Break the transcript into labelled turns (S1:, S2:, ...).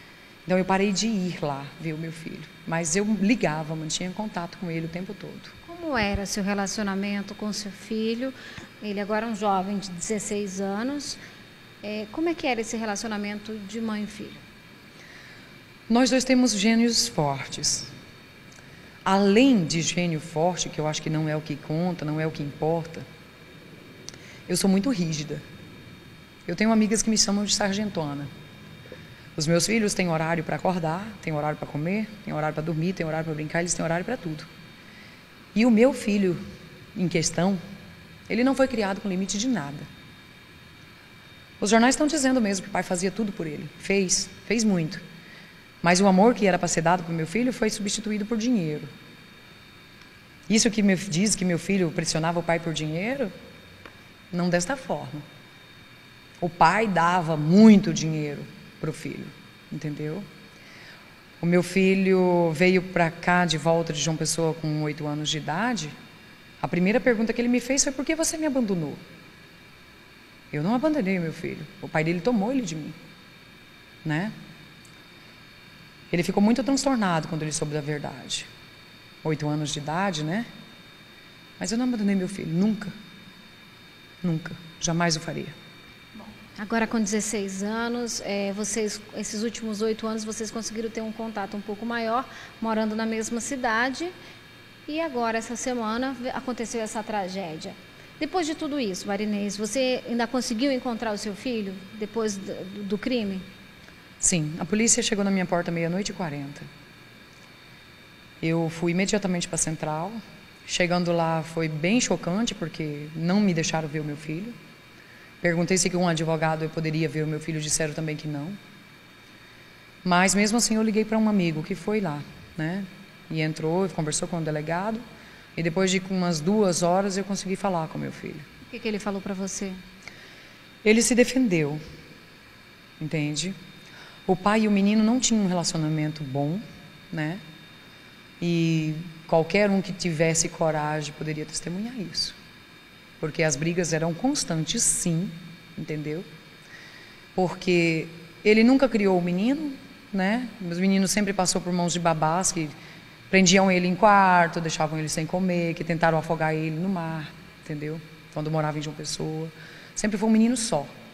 S1: Então eu parei de ir lá ver o meu filho. Mas eu ligava, mantinha contato com ele o tempo todo.
S2: Como era seu relacionamento com seu filho? Ele agora é um jovem de 16 anos. É, como é que era esse relacionamento de mãe e filho?
S1: Nós dois temos gênios fortes além de gênio forte, que eu acho que não é o que conta, não é o que importa, eu sou muito rígida. Eu tenho amigas que me chamam de sargentona. Os meus filhos têm horário para acordar, têm horário para comer, têm horário para dormir, têm horário para brincar, eles têm horário para tudo. E o meu filho em questão, ele não foi criado com limite de nada. Os jornais estão dizendo mesmo que o pai fazia tudo por ele. Fez, fez muito. Mas o amor que era para ser dado para o meu filho foi substituído por dinheiro. Isso que me diz que meu filho pressionava o pai por dinheiro, não desta forma. O pai dava muito dinheiro para o filho, entendeu? O meu filho veio para cá de volta de João Pessoa com oito anos de idade. A primeira pergunta que ele me fez foi: por que você me abandonou? Eu não abandonei o meu filho. O pai dele tomou ele de mim, né? Ele ficou muito transtornado quando ele soube da verdade. Oito anos de idade, né? Mas eu não abandonei meu filho, nunca. Nunca. Jamais o faria.
S2: Agora com 16 anos, é, vocês, esses últimos oito anos, vocês conseguiram ter um contato um pouco maior, morando na mesma cidade. E agora, essa semana, aconteceu essa tragédia. Depois de tudo isso, Marinês, você ainda conseguiu encontrar o seu filho depois do, do crime?
S1: Sim, a polícia chegou na minha porta meia-noite e quarenta. Eu fui imediatamente para a central. Chegando lá foi bem chocante porque não me deixaram ver o meu filho. Perguntei se um advogado eu poderia ver o meu filho, disseram também que não. Mas mesmo assim eu liguei para um amigo que foi lá, né? E entrou, conversou com o delegado. E depois de umas duas horas eu consegui falar com meu filho.
S2: O que, que ele falou para você?
S1: Ele se defendeu, entende? O pai e o menino não tinham um relacionamento bom, né? E qualquer um que tivesse coragem poderia testemunhar isso. Porque as brigas eram constantes, sim, entendeu? Porque ele nunca criou o menino, né? Os meninos sempre passou por mãos de babás que prendiam ele em quarto, deixavam ele sem comer, que tentaram afogar ele no mar, entendeu? Quando morava em João Pessoa. Sempre foi um menino só,